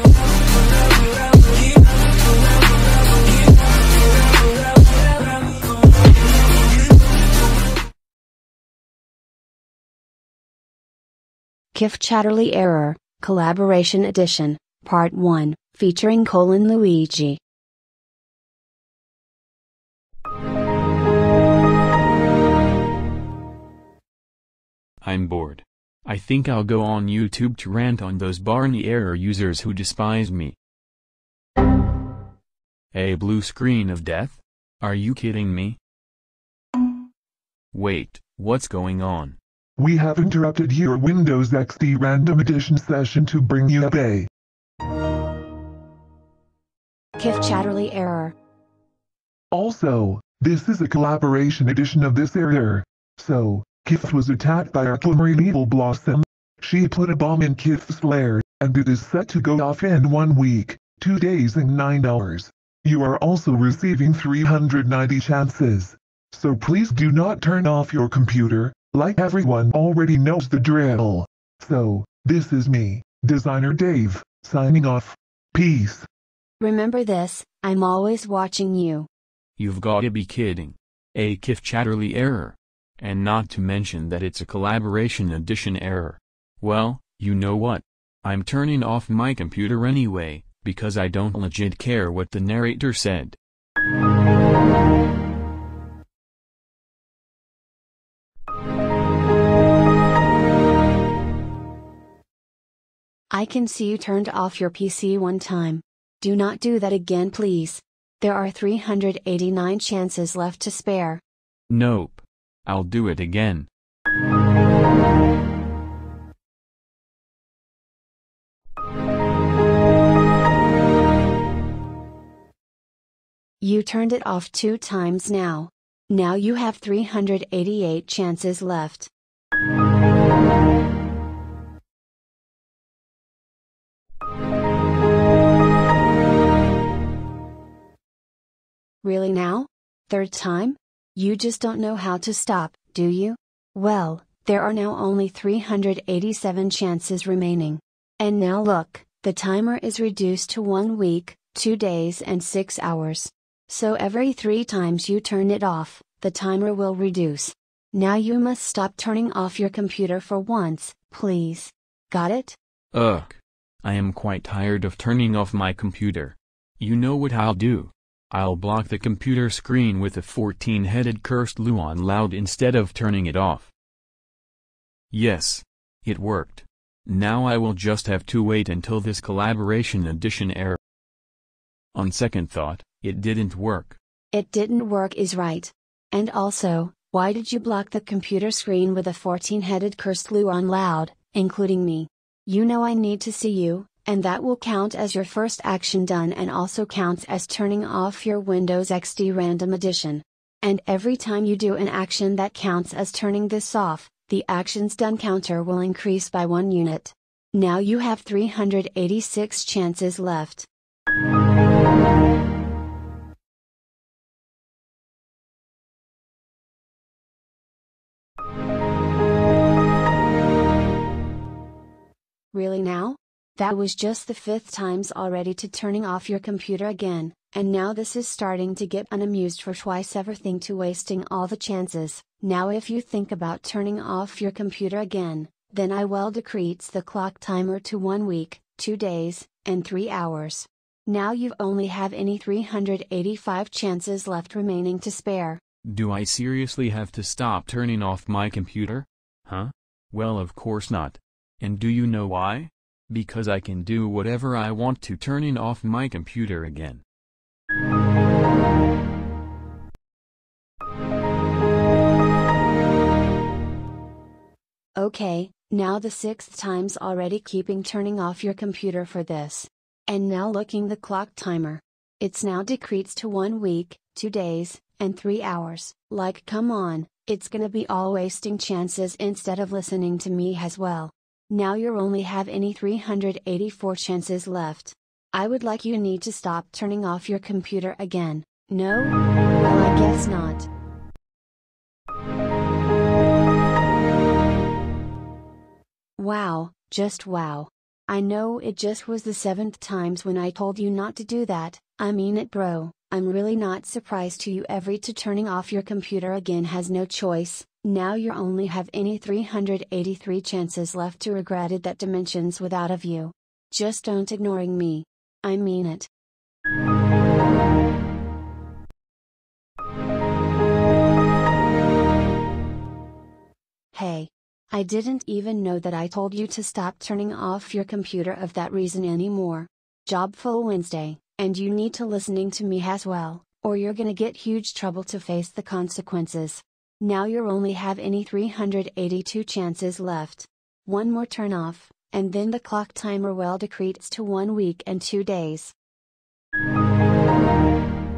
Kiff Chatterley Error, Collaboration Edition, Part 1, featuring Cole and Luigi. I'm bored. I think I'll go on YouTube to rant on those Barney error users who despise me. A blue screen of death? Are you kidding me? Wait, what's going on? We have interrupted your Windows XP Random Edition session to bring you up a Kiff Chatterley Error. Also, this is a collaboration edition of this error. So, Kiff was attacked by a Aquamarine Evil Blossom. She put a bomb in Kiff's lair, and it is set to go off in one week, two days and nine hours. You are also receiving 390 chances. So please do not turn off your computer, like everyone already knows the drill. So, this is me, Designer Dave, signing off. Peace. Remember this, I'm always watching you. You've gotta be kidding. A Kiff Chatterley error. And not to mention that it's a collaboration edition error. Well, you know what? I'm turning off my computer anyway, because I don't legit care what the narrator said. I can see you turned off your PC one time. Do not do that again please. There are 389 chances left to spare. Nope. I'll do it again. You turned it off two times now. Now you have 388 chances left. Really now? Third time? You just don't know how to stop, do you? Well, there are now only 387 chances remaining. And now look, the timer is reduced to one week, two days, and six hours. So every three times you turn it off, the timer will reduce. Now you must stop turning off your computer for once, please. Got it? Ugh. I am quite tired of turning off my computer. You know what I'll do? I'll block the computer screen with a 14-headed cursed Luon loud instead of turning it off. Yes. It worked. Now I will just have to wait until this collaboration edition error. On second thought, it didn't work. It didn't work is right. And also, why did you block the computer screen with a 14 headed cursed Luon loud, including me? You know I need to see you, and that will count as your first action done and also counts as turning off your Windows XP Random Edition. And every time you do an action that counts as turning this off, the actions done counter will increase by one unit. Now you have 386 chances left. Really now? That was just the fifth times already to turning off your computer again, and now this is starting to get unamused for twice everything to wasting all the chances. Now if you think about turning off your computer again, then I will decrease the clock timer to one week, two days, and three hours. Now you only have any 385 chances left remaining to spare. Do I seriously have to stop turning off my computer? Huh? Well of course not. And do you know why? Because I can do whatever I want to turning off my computer again. Okay, now the sixth time's already keeping turning off your computer for this. And now looking the clock timer. It's now decreased to one week, two days, and three hours. Like come on, it's gonna be all wasting chances instead of listening to me as well. Now you only have any 384 chances left. I would like you need to stop turning off your computer again. No? Well, I guess not. Wow, just wow. I know it just was the seventh times when I told you not to do that, I mean it bro, I'm really not surprised to you every to turning off your computer again has no choice, now you only have any 383 chances left to regret it that dimensions without of you. Just don't ignoring me. I mean it. Hey. I didn't even know that I told you to stop turning off your computer of that reason anymore. Jobful Wednesday, and you need to listening to me as well, or you're gonna get huge trouble to face the consequences. Now you only have any 382 chances left. One more turn off, and then the clock timer will decrease to one week and two days.